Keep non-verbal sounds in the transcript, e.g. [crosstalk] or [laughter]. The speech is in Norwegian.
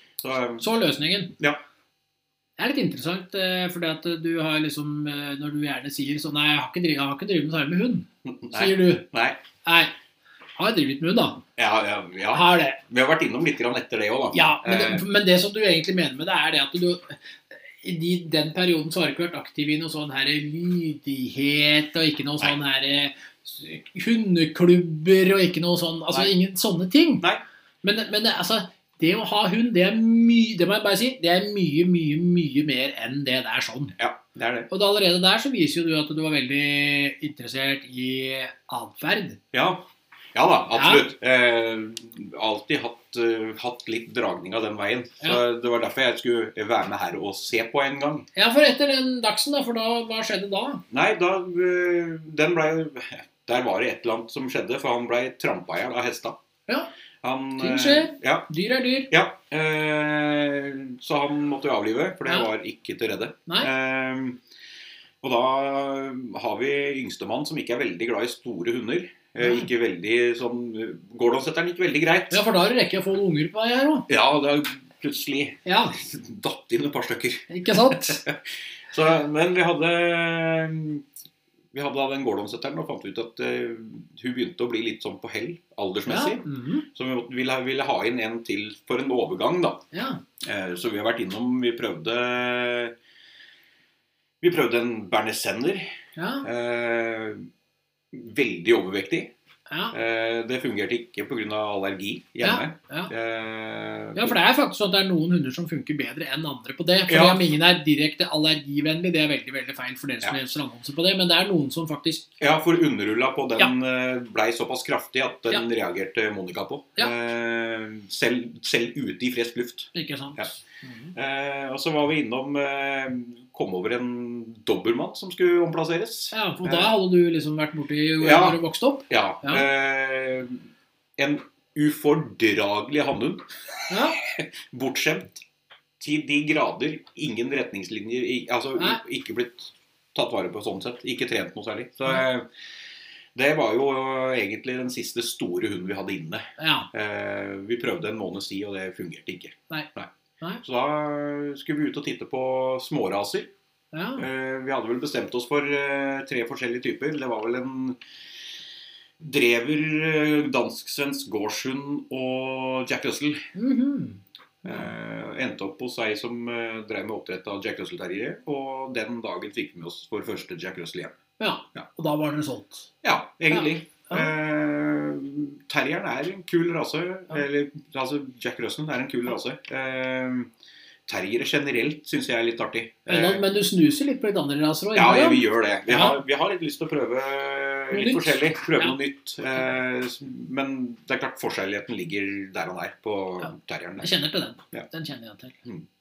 Så, eh, Så løsningen. Ja. Det er litt interessant, eh, fordi at du har liksom eh, Når du gjerne sier sånn Nei, jeg har ikke driv- jeg har ikke drevet noe særlig med hund, nei. sier du. nei. Nei. Har jeg drevet litt med hund, da? Ja, ja, ja. Har det. Vi har vært innom litt grann etter det òg, da. Ja, men Eh, det, men det som du egentlig mener med det, er det at du i de, den perioden så har du ikke vært aktiv i noe sånn her lydighet og ikke noe Nei. sånn her eh, hundeklubber og ikke noe sånn Altså Nei. ingen sånne ting. Nei. Men, men det, altså, det å ha hund, det er mye Det må jeg bare si, det er mye, mye, mye mer enn det der sånn. ja, det er det. Og da allerede der så viser jo du at du var veldig interessert i atferd. Ja. Ja da, absolutt. Eh, alltid hatt, eh, hatt litt dragning av den veien. Så Det var derfor jeg skulle være med her og se på en gang. Ja, for etter den dagsen, da, for da, hva skjedde da? Nei, da øh, Den blei [laughs] Der var det et eller annet som skjedde, for han blei trampa i hjel av hesta. Ja. Han, Ting øh, skjer. Ja. Dyr er dyr. ja øh, så han måtte jo avlive, for det Ja. var ikke til redde. Nei. Ehm, og da har vi yngstemann som ikke er veldig glad i store hunder. Eh, Nei. Ikke veldig sånn Gordonsetteren gikk veldig greit. Ja, for da rekker jeg å få noen unger på vei her òg. Ja, det er plutselig [laughs] Ja, datt inn et par stykker. ikke sant? [laughs] Så, men vi hadde Vi hadde da den gårdomsetteren og fant ut at eh, hun begynte å bli litt sånn på hell aldersmessig. Ja. mhm, Så vi måtte- ville, ville ha inn en til for en overgang, da. ja. Eh, Så vi har vært innom Vi prøvde Vi prøvde en bernesender. ja, Eh, veldig overvektig. ja, Eh, det fungerte ikke pga. allergi hjemme. ja. Eh, Ja, for det er faktisk sånn at det er noen hunder som funker bedre enn andre på det. For Ja. om ingen er direkte allergivennlig, det er veldig veldig feil for dere som Ja. leser annonser på det, men det er noen som faktisk Ja, for underrulla på den eh, blei såpass kraftig at den reagerte Monica på. Ja. Eh, selv, selv ute i frisk luft. Ikke sant? Ja. Mhm. Eh, og så var vi innom eh, Kom over en dobbeltmann som skulle omplasseres. Ja, for da hadde du liksom vært borti jo Ja. når du vokste opp? Ja. Eh, en ufordragelig hannhund. Ja. [laughs] Bortskjemt til de grader. Ingen retningslinjer. i- Altså Nei. i- ikke blitt tatt vare på sånn sett. Ikke trent noe særlig. Så eh, det var jo eh, egentlig den siste store hunden vi hadde inne. ja. Eh, vi prøvde en måneds tid, og det fungerte ikke. Nei. Nei. Så da skulle vi ut og titte på småraser. ja. Eh, vi hadde vel bestemt oss for eh, tre forskjellige typer. Det var vel en drever, eh, dansk-svensk gårdshund og Jack Russell. Mhm. Eh, endte opp hos ei som eh, drev med oppdrett av Jack Russell-terrier. Og den dagen fikk vi med oss vår første Jack Russell hjem. ja. Ja. Og da var dere solgt? Ja, egentlig. Ja. Eh, terrieren er en kul rase. Ja. Eller altså Jack Russell er en kul rase. Eh, terriere generelt syns jeg er litt artig. Men, Eh, men du snuser litt på litt andre raser òg? ja, ja, vi gjør det. Vi Ja. har, vi har litt lyst til å prøve litt nytt. forskjellig. Prøve Ja. noe nytt. Eh, s- men det er klart forskjelligheten ligger der han er på Ja. terrieren. Jeg kjenner til den. Ja. Den kjenner jeg til. Mm.